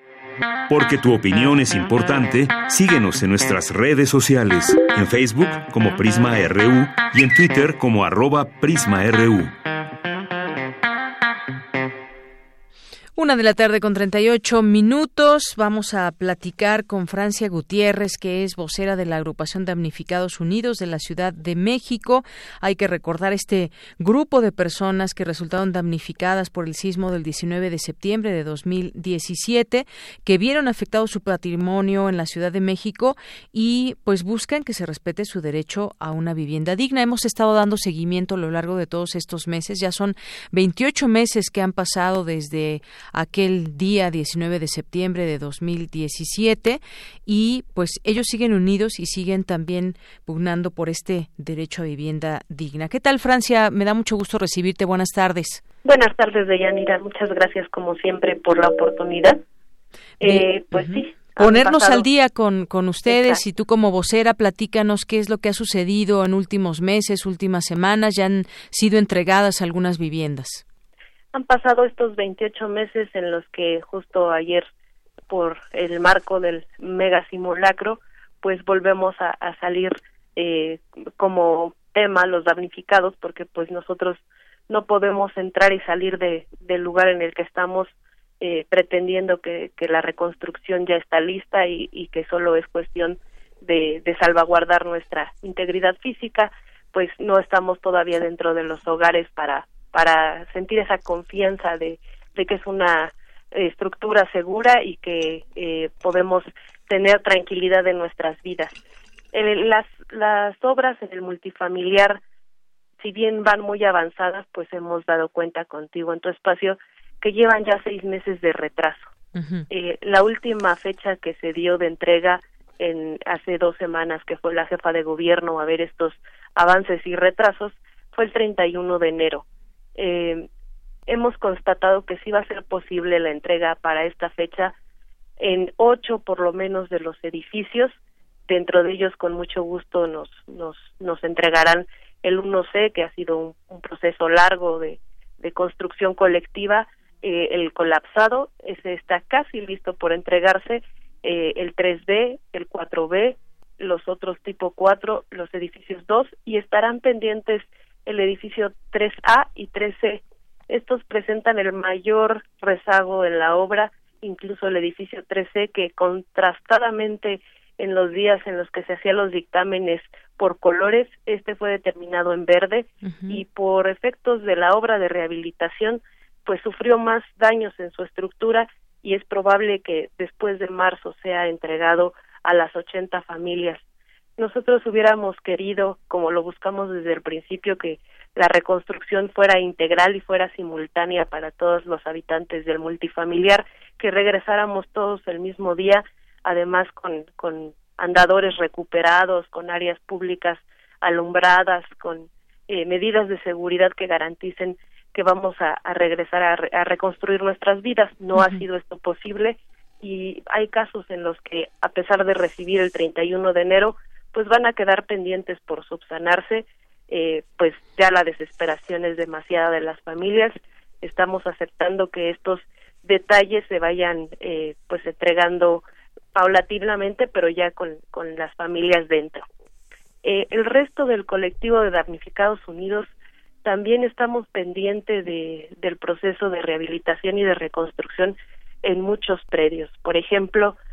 Porque tu opinión es importante, síguenos en nuestras redes sociales, en Facebook como Prisma RU y en Twitter como arroba PrismaRU. Una de la tarde con 38 minutos. Vamos a platicar con Francia Gutiérrez, que es vocera de la agrupación Damnificados Unidos de la Ciudad de México. Hay que recordar este grupo de personas que resultaron damnificadas por el sismo del 19 de septiembre de 2017, que vieron afectado su patrimonio en la Ciudad de México y pues buscan que se respete su derecho a una vivienda digna. Hemos estado dando seguimiento a lo largo de todos estos meses. Ya son 28 meses que han pasado desde aquel día 19 de septiembre de 2017 y pues ellos siguen unidos y siguen también pugnando por este derecho a vivienda digna. ¿Qué tal Francia? Me da mucho gusto recibirte. Buenas tardes. Buenas tardes, Deyanira. Muchas gracias como siempre por la oportunidad. Eh, pues sí. Ponernos al día con, con ustedes y tú como vocera, platícanos qué es lo que ha sucedido en últimos meses, últimas semanas. Ya han sido entregadas algunas viviendas. Han pasado estos 28 meses en los que justo ayer, por el marco del mega simulacro, pues volvemos a, salir eh, como tema los damnificados, porque pues nosotros no podemos entrar y salir de, del lugar en el que estamos eh, pretendiendo que, la reconstrucción ya está lista y, y que solo es cuestión de, de, salvaguardar nuestra integridad física, pues no estamos todavía dentro de los hogares para para sentir esa confianza de, de que es una estructura segura y que eh, podemos tener tranquilidad en nuestras vidas. las, las obras en el multifamiliar, si bien van muy avanzadas, pues hemos dado cuenta contigo en tu espacio que llevan ya seis meses de retraso. eh, la última fecha que se dio de entrega en hace dos semanas, que fue la jefa de gobierno a ver estos avances y retrasos, fue el 31 de enero eh, hemos constatado que sí va a ser posible la entrega para esta fecha en ocho por lo menos de los edificios. Dentro de ellos, con mucho gusto, nos, nos, nos entregarán el 1C, que ha sido un, proceso largo de, de construcción colectiva, eh, el colapsado, ese está casi listo por entregarse, eh, el 3B, el 4B, los otros tipo 4, los edificios 2, y estarán pendientes el edificio 3A y 3C. Estos presentan el mayor rezago en la obra, incluso el edificio 3C, que contrastadamente en los días en los que se hacían los dictámenes por colores, este fue determinado en verde y por efectos de la obra de rehabilitación, pues sufrió más daños en su estructura y es probable que después de marzo sea entregado a las 80 familias nosotros hubiéramos querido, como lo buscamos desde el principio, que la reconstrucción fuera integral y fuera simultánea para todos los habitantes del multifamiliar, que regresáramos todos el mismo día, además con, con andadores recuperados, con áreas públicas alumbradas, con eh, medidas de seguridad que garanticen que vamos a, regresar a, reconstruir nuestras vidas. No ha sido esto posible y hay casos en los que, a pesar de recibir el 31 de enero, pues van a quedar pendientes por subsanarse, eh, pues ya la desesperación es demasiada de las familias, estamos aceptando que estos detalles se vayan eh, pues entregando paulatinamente, pero ya con, con las familias dentro. Eh, el resto del colectivo de damnificados unidos también estamos pendientes de, del proceso de rehabilitación y de reconstrucción en muchos predios. Por ejemplo,